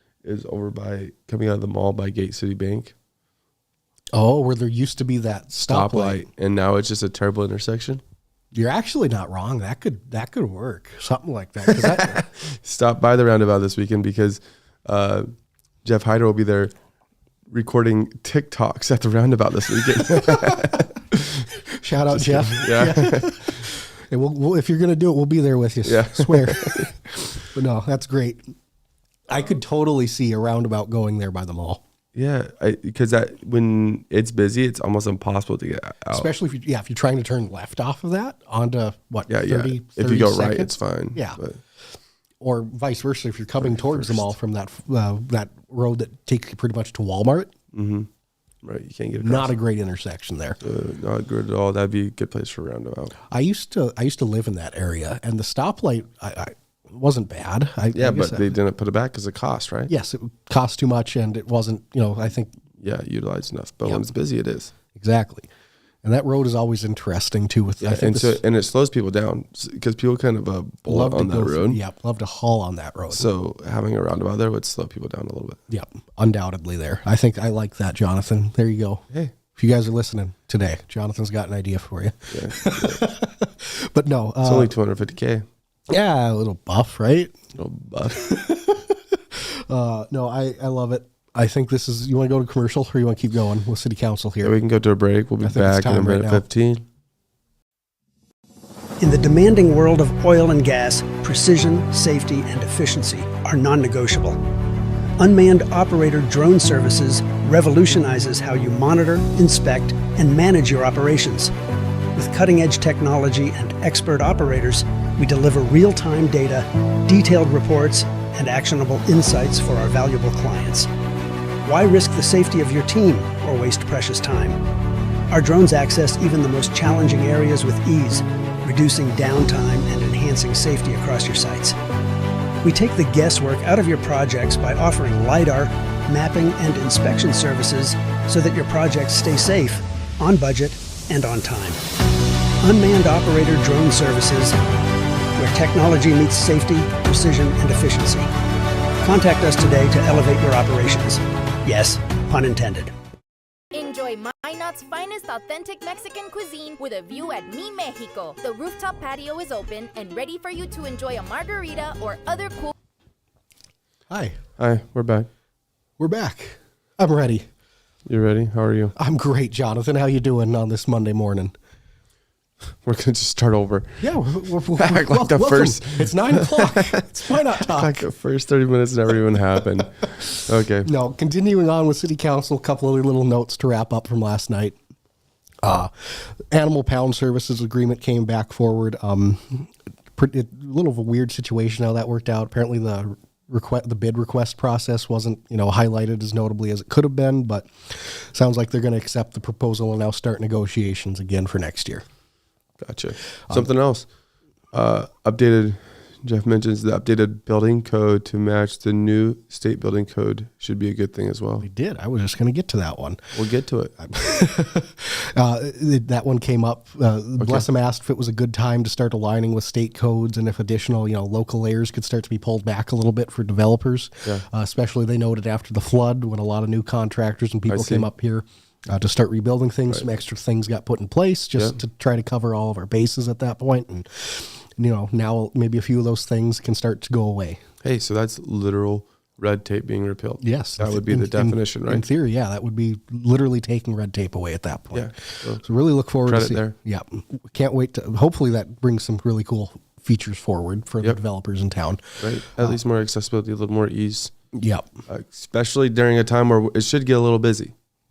Is over by coming out of the mall by Gate City Bank Oh, where there used to be that stoplight. stoplight, and now it's just a terrible intersection. You're actually not wrong. That could that could work. Something like that. 'Cause that- Stop by the roundabout this weekend because uh, Jeff Hyder will be there recording TikToks at the roundabout this weekend. shout out Jeff. yeah. And we'll, we'll, if you're gonna do it, we'll be there with you. s- Yeah. Swear. but no, that's great. I could totally see a roundabout going there by the mall, Yeah, because that when it's busy, it's almost impossible to get out. especially if you yeah if you're trying to turn left off of that onto what yeah, 30, yeah. 30 if you go right, seconds? it's fine. Yeah. but or vice versa if you're coming towards the mall from that uh, that road that takes you pretty much to Walmart. right, you can't get across. Not a great intersection there. uh, not good at all. That'd be a good place for a roundabout. I used to I used to live in that area, and the stoplight I, I wasn't bad. I, I Yeah, guess but I- they didn't put it back because of cost, right? yes, it cost too much, and it wasn't. You know, I think Yeah, utilized enough, but when it's busy, it is. exactly. And that road is always interesting too. With I think And this, so and it slows people down because people kind of uh, bullet on that go- road. Yep, love to haul on that road. So having a roundabout there would slow people down a little bit. Yep, undoubtedly there. I think I like that, Jonathan. There you go. Hey. If you guys are listening today, Jonathan's got an idea for you. but no, uh, It's only 250k. yeah, a little buff, right? Little buff. Uh, no, I, I love it. I think this is. You want to go to commercial or you want to keep going with city council here? yeah, we can go to a break. We'll be think it's back in a time right minute now. 15. In the demanding world of oil and gas, precision, safety, and efficiency are non negotiable. Unmanned operator drone services revolutionizes how you monitor, inspect, and manage your operations. With cutting edge technology and expert operators, we deliver real time data, detailed reports, and actionable insights for our valuable clients. Why risk the safety of your team or waste precious time? Our drones access even the most challenging areas with ease, reducing downtime and enhancing safety across your sites. We take the guesswork out of your projects by offering LiDAR, mapping, and inspection services so that your projects stay safe, on budget, and on time. Unmanned Operator Drone Services, where technology meets safety, precision, and efficiency. Contact us today to elevate your operations. Yes, pun intended. Enjoy Minot's finest authentic Mexican cuisine with a view at Mi Mexico. The rooftop patio is open and ready for you to enjoy a margarita or other cool. Hi, Hi, we're back. we're back. I'm ready. You ready? How are you? I'm great, Jonathan. How you doing on this Monday morning? We're gonna just start over. Yeah, we're, we're, we're, Act like wel- the welcome. first- It's nine o'clock. It's why not talk? Like the first 30 minutes never even happened. Okay. No, continuing on with city council, a couple other little notes to wrap up from last night. Uh, animal pound services agreement came back forward. Um, pretty, a little of a weird situation how that worked out. Apparently, the request, the bid request process wasn't you know highlighted as notably as it could have been, but sounds like they're going to accept the proposal and now start negotiations again for next year. Um, Gotcha. Something else. Uh, updated. Jeff mentions the updated building code to match the new state building code should be a good thing as well. We did. I was just going to get to that one. We'll get to it. uh, th- that one came up. Uh, Bless him asked if it was a good time to start aligning with state codes and if additional, you know, local layers could start to be pulled back a little bit for developers. Uh, especially they noted after the flood when a lot of new contractors and people came see. up here uh, to start rebuilding things. Some extra things got put in place just to try to cover all of our bases at that point. And you know, now maybe a few of those things can start to go away. Hey, so that's literal red tape being repealed. Yes, That would be in- the in- definition, In right? theory, yeah, that would be literally taking red tape away at that point. Yeah, so- So really look forward to Credit see. there. Yeah, can't wait to. Hopefully that brings some really cool features forward for the Yep. developers in town. right. Uh, At least more accessibility, a little more ease, Yep, especially during a time where it should get a little busy